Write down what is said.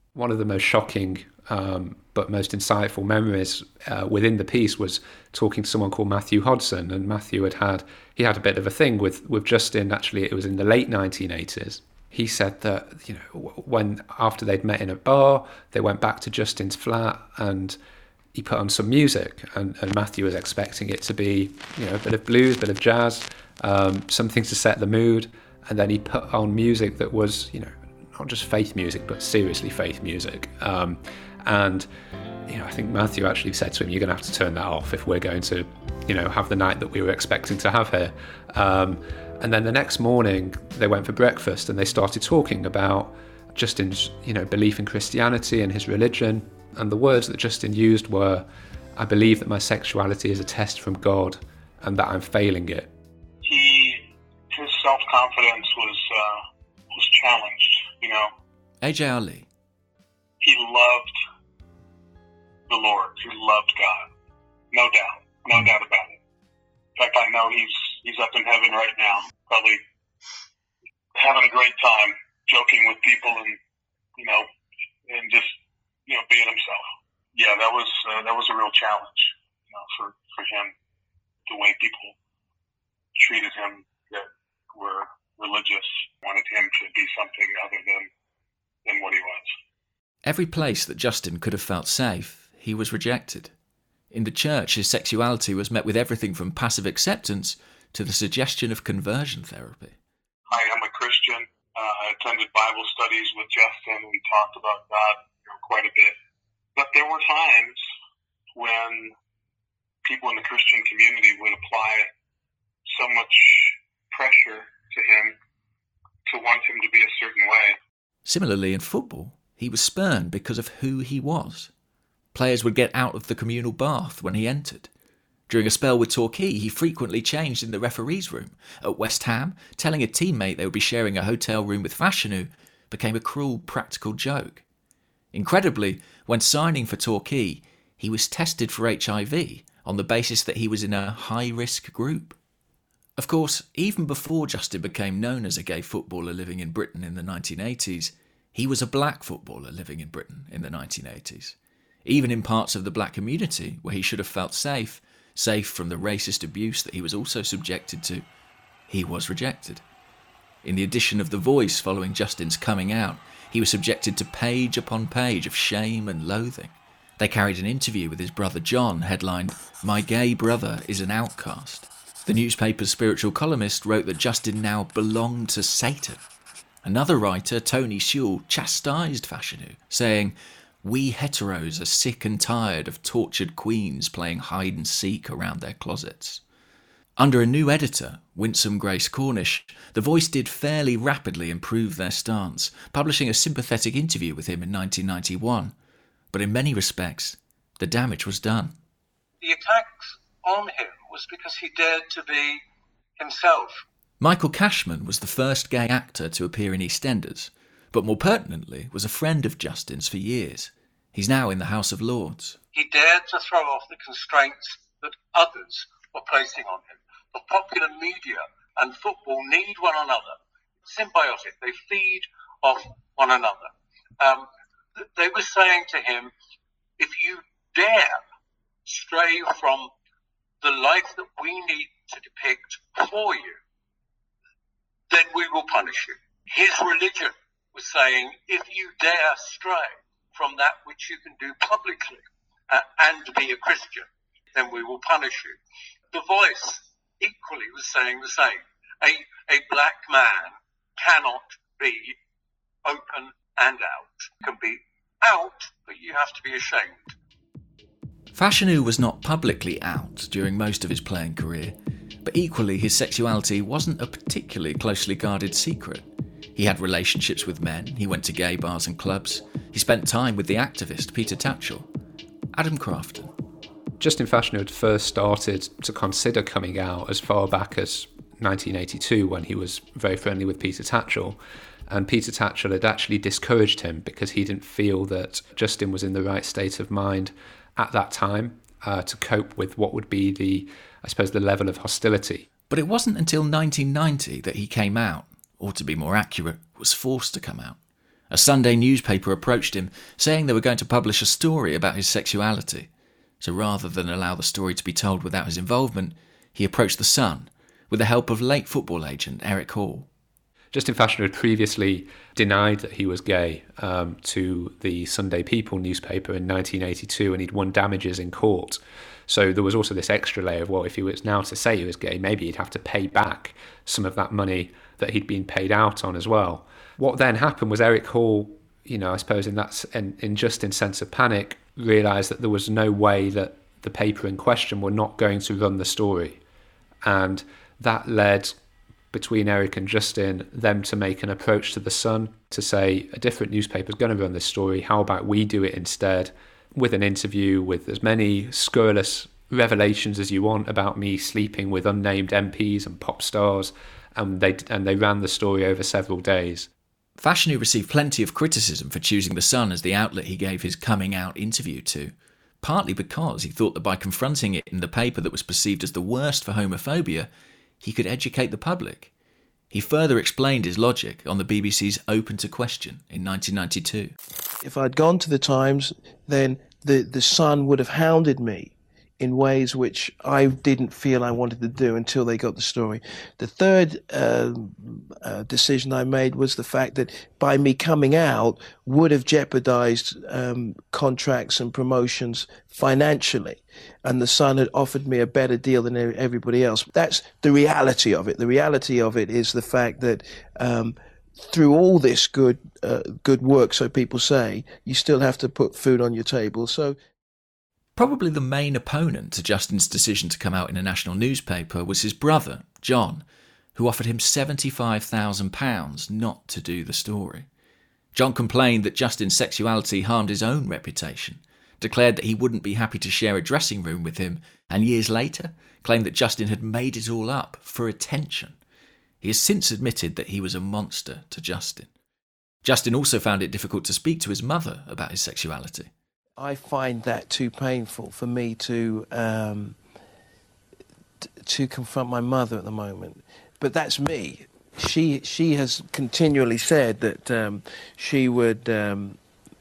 One of the most shocking um, but most insightful memories uh, within the piece was talking to someone called Matthew Hodson, and Matthew had had he had a bit of a thing with with Justin. Actually, it was in the late 1980s. He said that you know when after they'd met in a bar, they went back to Justin's flat and he put on some music, and, and Matthew was expecting it to be you know a bit of blues, a bit of jazz, um, something to set the mood, and then he put on music that was you know not just faith music, but seriously faith music. Um, and you know, I think Matthew actually said to him, "You're going to have to turn that off if we're going to, you know, have the night that we were expecting to have here." Um, and then the next morning, they went for breakfast and they started talking about Justin's, you know, belief in Christianity and his religion. And the words that Justin used were, "I believe that my sexuality is a test from God, and that I'm failing it." Self confidence was uh, was challenged. You know, AJ Ali. he loved the Lord. He loved God. No doubt. No doubt about it. In fact, I know he's he's up in heaven right now, probably having a great time, joking with people, and you know, and just you know, being himself. Yeah, that was uh, that was a real challenge, you know, for for him, the way people treated him that were religious, wanted him to be something other than than what he was. Every place that Justin could have felt safe, he was rejected. In the church, his sexuality was met with everything from passive acceptance to the suggestion of conversion therapy. I am a Christian. Uh, I attended Bible studies with Justin. We talked about God you know, quite a bit. But there were times when people in the Christian community would apply so much pressure to him to want him to be a certain way. Similarly, in football, he was spurned because of who he was. Players would get out of the communal bath when he entered. During a spell with Torquay, he frequently changed in the referee's room. At West Ham, telling a teammate they would be sharing a hotel room with Fashanu became a cruel practical joke. Incredibly, when signing for Torquay, he was tested for HIV on the basis that he was in a high risk group. Of course, even before Justin became known as a gay footballer living in Britain in the 1980s, he was a black footballer living in Britain in the 1980s. Even in parts of the black community where he should have felt safe, safe from the racist abuse that he was also subjected to, he was rejected. In the edition of The Voice following Justin's coming out, he was subjected to page upon page of shame and loathing. They carried an interview with his brother John, headlined, My Gay Brother is an Outcast. The newspaper's spiritual columnist wrote that Justin now belonged to Satan. Another writer, Tony Sewell, chastised Fashanu, saying, We heteros are sick and tired of tortured queens playing hide and seek around their closets. Under a new editor, Winsome Grace Cornish, The Voice did fairly rapidly improve their stance, publishing a sympathetic interview with him in 1991. But in many respects, the damage was done. The attacks on him was because he dared to be himself. Michael Cashman was the first gay actor to appear in EastEnders, but more pertinently was a friend of Justin's for years. He's now in the House of Lords. He dared to throw off the constraints that others were placing on him. The popular media and football need one another. Symbiotic. They feed off one another. Um, they were saying to him, if you dare stray from the life that we need to depict for you, then we will punish you. His religion was saying, if you dare stray from that which you can do publicly uh, and be a Christian, then we will punish you. The voice equally was saying the same. A, a black man cannot be open and out. Can be out, but you have to be ashamed. Fashanu was not publicly out during most of his playing career, but equally his sexuality wasn't a particularly closely guarded secret. He had relationships with men, he went to gay bars and clubs, he spent time with the activist Peter Tatchell. Adam Crafton. Justin Fashanu had first started to consider coming out as far back as 1982 when he was very friendly with Peter Tatchell. And Peter Tatchell had actually discouraged him because he didn't feel that Justin was in the right state of mind at that time uh, to cope with what would be the, I suppose, the level of hostility. But it wasn't until 1990 that he came out, or to be more accurate, was forced to come out. A Sunday newspaper approached him, saying they were going to publish a story about his sexuality. So rather than allow the story to be told without his involvement, he approached The Sun with the help of late football agent Eric Hall. Justin Fashanu had previously denied that he was gay um, to the Sunday People newspaper in 1982, and he'd won damages in court. So there was also this extra layer of, well, if he was now to say he was gay, maybe he'd have to pay back some of that money that he'd been paid out on as well. what then happened was Eric Hall, you know, I suppose in that in, in Justin's sense of panic, realised that there was no way that the paper in question were not going to run the story, and that led between Eric and Justin them to make an approach to the Sun to say a different newspaper is going to run this story. How about we do it instead with an interview with as many scurrilous revelations as you want about me sleeping with unnamed MPs and pop stars, and they and they ran the story over several days. Fashanu received plenty of criticism for choosing The Sun as the outlet he gave his coming out interview to, partly because he thought that by confronting it in the paper that was perceived as the worst for homophobia, he could educate the public. He further explained his logic on the BBC's Open to Question in 1992. If I'd gone to the Times, then the, the Sun would have hounded me in ways which I didn't feel I wanted to do until they got the story. The third uh, uh, decision I made was the fact that by me coming out would have jeopardized um, contracts and promotions financially. And the Sun had offered me a better deal than everybody else. That's the reality of it. The reality of it is the fact that. Um, through all this good uh, good work, so people say, you still have to put food on your table. So Probably the main opponent to Justin's decision to come out in a national newspaper was his brother, John, who offered him £75,000 not to do the story. John complained that Justin's sexuality harmed his own reputation, declared that he wouldn't be happy to share a dressing room with him, and years later claimed that Justin had made it all up for attention. He has since admitted that he was a monster to Justin. Justin also found it difficult to speak to his mother about his sexuality. I find that too painful for me to um, to confront my mother at the moment. But that's me. She she has continually said that um, she would um,